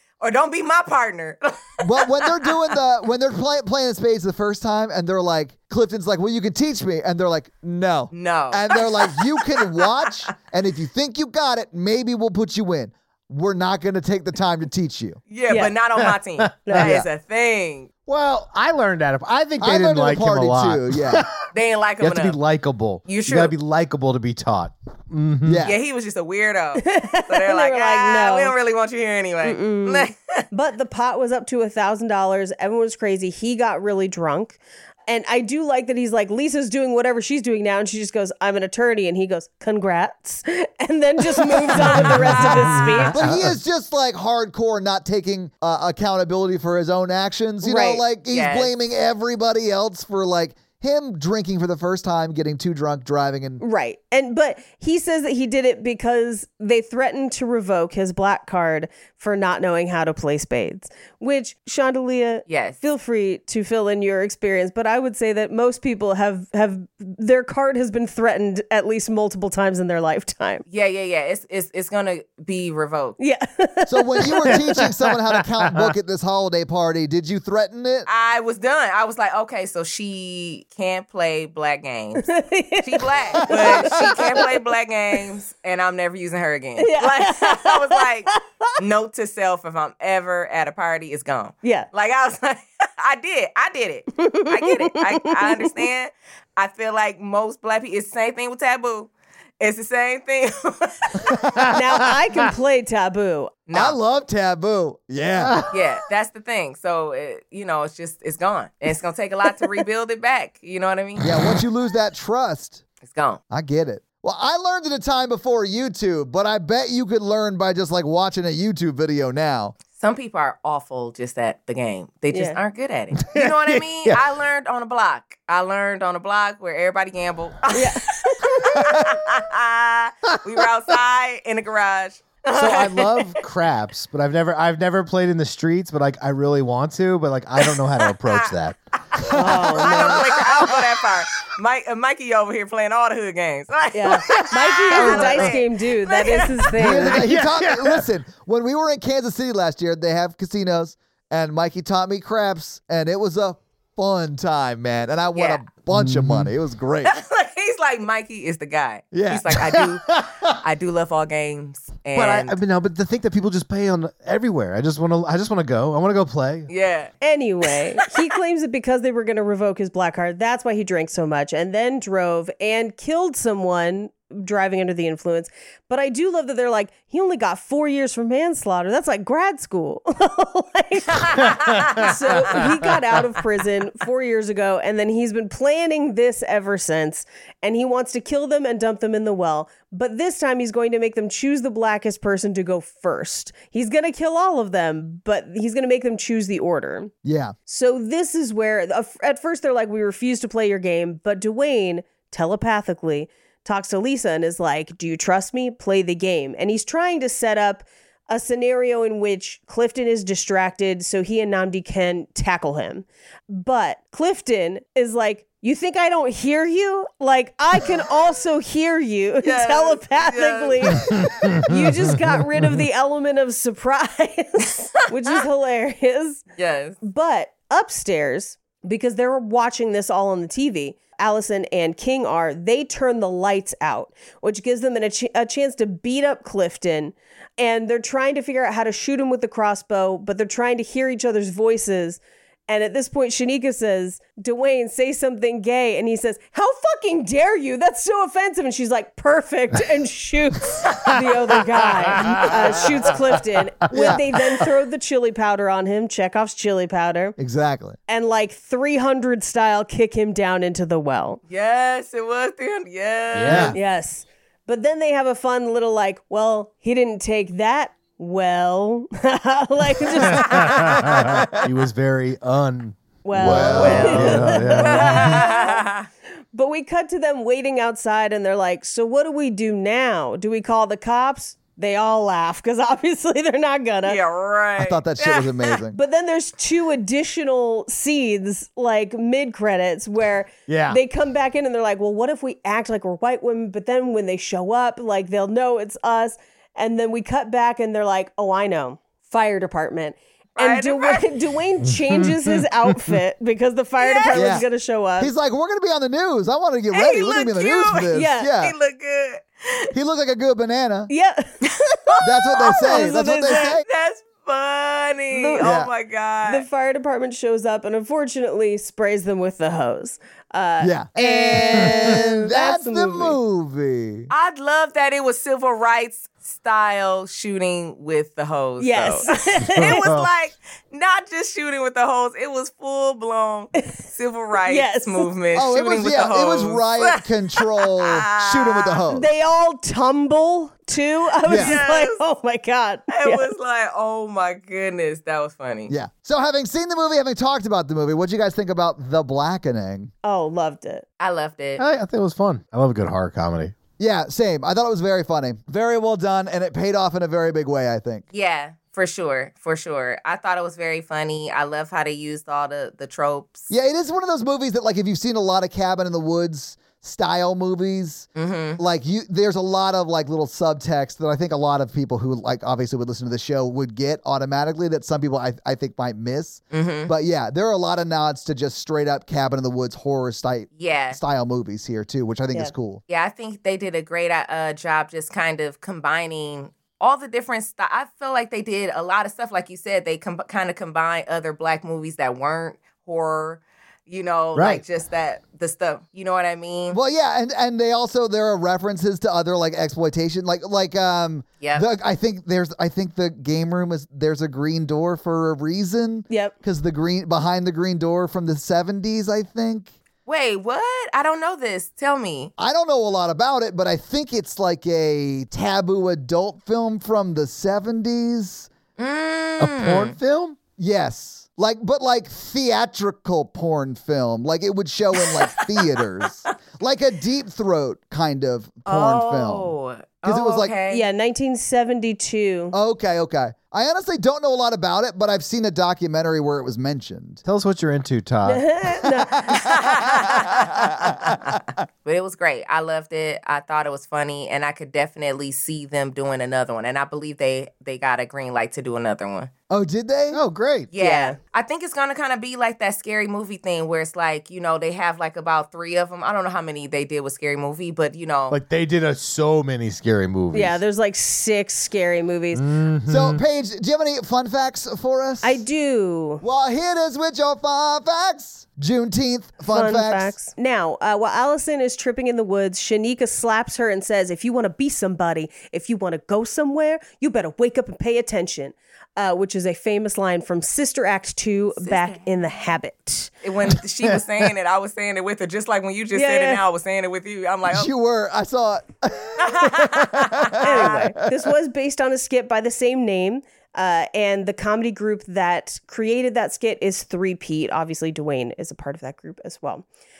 or don't be my partner. Well, when they're doing the when they're play, playing spades the first time, and they're like, Clifton's like, "Well, you can teach me," and they're like, "No, No. and they're like, "You can watch, and if you think you got it, maybe we'll put you in. We're not going to take the time to teach you." Yeah, Yeah. but not on my team. That is Yeah. a thing. well, I learned that. I think they I learned didn't like at a party him a lot. too. Yeah, They ain't like You him have to be enough. likable. You You gotta sure? be likable to be taught. yeah. yeah, he was just a weirdo. So they're like, were like, ah, no. we don't really want you here anyway. But the pot was up to a thousand dollars. Everyone was crazy. He got really drunk. And I do like that he's like, Lisa's doing whatever she's doing now. And she just goes, I'm an attorney. And he goes, congrats. And then just moves on with the rest of his speech. But he is just like hardcore, not taking uh, accountability for his own actions. You Right. know, like he's Yes. blaming everybody else for like him drinking for the first time, getting too drunk, driving, and Right. And but he says that he did it because they threatened to revoke his black card for not knowing how to play spades, which Chandelier, Yes. feel free to fill in your experience, but I would say that most people have have their card has been threatened at least multiple times in their lifetime. Yeah, yeah, yeah. It's it's it's gonna be revoked. Yeah. So when you were teaching someone how to count book at this holiday party, did you threaten it? I was done. I was like, okay, so she can't play black games. She black, but she can't play black games, and I'm never using her again. Like, I was like, note to self: if I'm ever at a party, it's gone. yeah. Like I was like, I did, I did it. I get it. I, I understand. I feel like most black people. It's the same thing with taboo. It's the same thing. now I can play taboo. no, I love taboo. Yeah. yeah, that's the thing. So it, you know, it's just it's gone, and it's gonna take a lot to rebuild it back. You know what I mean? yeah, once you lose that trust, it's gone. I get it. Well, I learned at a time before YouTube, but I bet you could learn by just like watching a YouTube video now. Some people are awful just at the game. They just Yeah. aren't good at it. You know what I mean? I learned on a block. I learned on a block where everybody gambled. we were outside in the garage. So I love craps, but I've never I've never played in the streets, but like I really want to, but like I don't know how to approach that. Oh, I don't play. I don't go that far. Mike, uh, Mikey over here playing all the hood games. Yeah. Mikey is a dice game dude. That is his He is a thing. guy- he taught me. Listen, when we were in Kansas City last year, they have casinos, and Mikey taught me craps, and it was a fun time, man. And I won Yeah. a bunch of money. It was great. He's like Mikey is the guy. Yeah. He's like I do. I do love all games. And But I, I mean, no, but the thing that people just pay on everywhere. I just want to I just want to go. I want to go play. yeah. Anyway, he claims that because they were going to revoke his black card, that's why he drank so much and then drove and killed someone driving under the influence. But I do love that they're like, he only got four years for manslaughter. That's like grad school. Like- so he got out of prison four years ago and then he's been planning this ever since. And he wants to kill them and dump them in the well. But this time he's going to make them choose the blackest person to go first. He's going to kill all of them, but he's going to make them choose the order. Yeah. So this is where at first they're like, we refuse to play your game, but Dwayne telepathically talks to Lisa and is like, do you trust me? Play the game. And he's trying to set up a scenario in which Clifton is distracted so he and Namdi can tackle him. But Clifton is like, you think I don't hear you? Like I can also hear you Yes, telepathically. you just got rid of the element of surprise, which is hilarious. Yes. But upstairs, because they're watching this all on the TV, Allison and King are, they turn the lights out, which gives them an, a, ch- a chance to beat up Clifton. And they're trying to figure out how to shoot him with the crossbow, but they're trying to hear each other's voices. And at this point, Shanika says, Dwayne, say something gay. And he says, How fucking dare you? That's so offensive. And she's like, Perfect. And shoots the other guy, uh, shoots Clifton. When they then throw the chili powder on him, Chekhov's chili powder, Exactly. and like 300 style kick him down into the well. Yes. It was them. Yeah. Yes. Yes. But then they have a fun little like, well, he didn't take that. Well, like just he was very un. well. Yeah, yeah. But we cut to them waiting outside and they're like, "So what do we do now? Do we call the cops?" They all laugh cuz obviously they're not gonna. Yeah. Right. I thought that shit was amazing. But then there's two additional scenes, like mid credits, where Yeah. they come back in and they're like, well, what if we act like we're white women? But then when they show up, like they'll know it's us. And then we cut back and they're like, oh, I know, fire department. And Fire Dwayne, Dwayne changes his outfit because the fire department's Yeah. going to show up. He's like, we're gonna be on the news. I want to get ready. We're gonna be on the news for looked this. cute. Yeah. Yeah. He looked good. He looked like a good banana. yeah. That's what they say. That's what they say. That's funny. The- oh Yeah. my god. the fire department shows up and unfortunately sprays them with the hose. Uh, yeah. And That's that's, the movie. I love that it was civil rights style shooting with the hose. Yes. though. it was like not just shooting with the hose, it was full blown civil rights Yes. movement. Oh, it shooting was with yeah, the hose. it was riot control shooting with the hose. They all tumble too. I was Yeah. just like, oh my god. It Yeah. was like, oh my goodness, that was funny. yeah. So having seen the movie, having talked about the movie, what do you guys think about The Blackening? Oh, loved it. I loved it. I, I think it was fun. I love a good horror comedy. Yeah, same. I thought it was very funny. Very well done and it paid off in a very big way, I think. Yeah, for sure, for sure. I thought it was very funny. I love how they used all the the tropes. Yeah, it is one of those movies that like if you've seen a lot of cabin in the woods style movies, Mm-hmm. like you there's a lot of like little subtext that I think a lot of people who like obviously would listen to the show would get automatically that some people I, I think might miss. Mm-hmm. But yeah, Uh, there are a lot of nods to just straight up cabin in the woods horror style Yeah. style movies here too, which I think is Yeah. cool. Yeah, I think they did a great uh, job just kind of combining all the different stuff. I feel like they did a lot of stuff. Like you said, they com- kind of combined other black movies that weren't horror, you know, Right. like just that, the stuff, you know what I mean? Well, yeah, and and they also there are references to other like exploitation, like like um, Yeah. the, I think there's I think the game room is there's a green door for a reason Yep. because the green behind the green door from the 70s, I think. Wait, what? I don't know this. Tell me. I don't know a lot about it, but I think it's like a taboo adult film from the 70s. Mm. A porn film? Yes. Like but like theatrical porn film. Like it would show in like theaters. Like a deep throat kind of porn film. oh. 'Cause it was Oh, like- okay. Yeah, 1972. Okay, okay. I honestly don't know a lot about it, but I've seen a documentary where it was mentioned. Tell us what you're into, Todd. But it was great. I loved it. I thought it was funny, and I could definitely see them doing another one. And I believe they they got a green light to do another one. Oh, did they? oh, great. Yeah. I think it's gonna kind of be like that scary movie thing where it's like you know they have like about three of them. I don't know how many they did with scary movie, but you know, Like they did a, so many scary movies. Yeah, there's like six scary movies. Mm. So, Paige, do you have any fun facts for us? I do. Well, here it is with your fun facts. Juneteenth fun, facts. Now, uh, while Allison is tripping in the woods, Shanika slaps her and says, If you want to be somebody, if you want to go somewhere, you better wake up and pay attention, uh, which is a famous line from Sister Act 2 Back in the Habit. when she was saying it, I was saying it with her, just like when you just Yeah, said yeah. it. Now I was saying it with you. I'm like, oh, You were. I saw it. anyway, this was based on a skit by the same name. Uh, and the comedy group that created that skit is Three Pete. Obviously, Dwayne is a part of that group as well.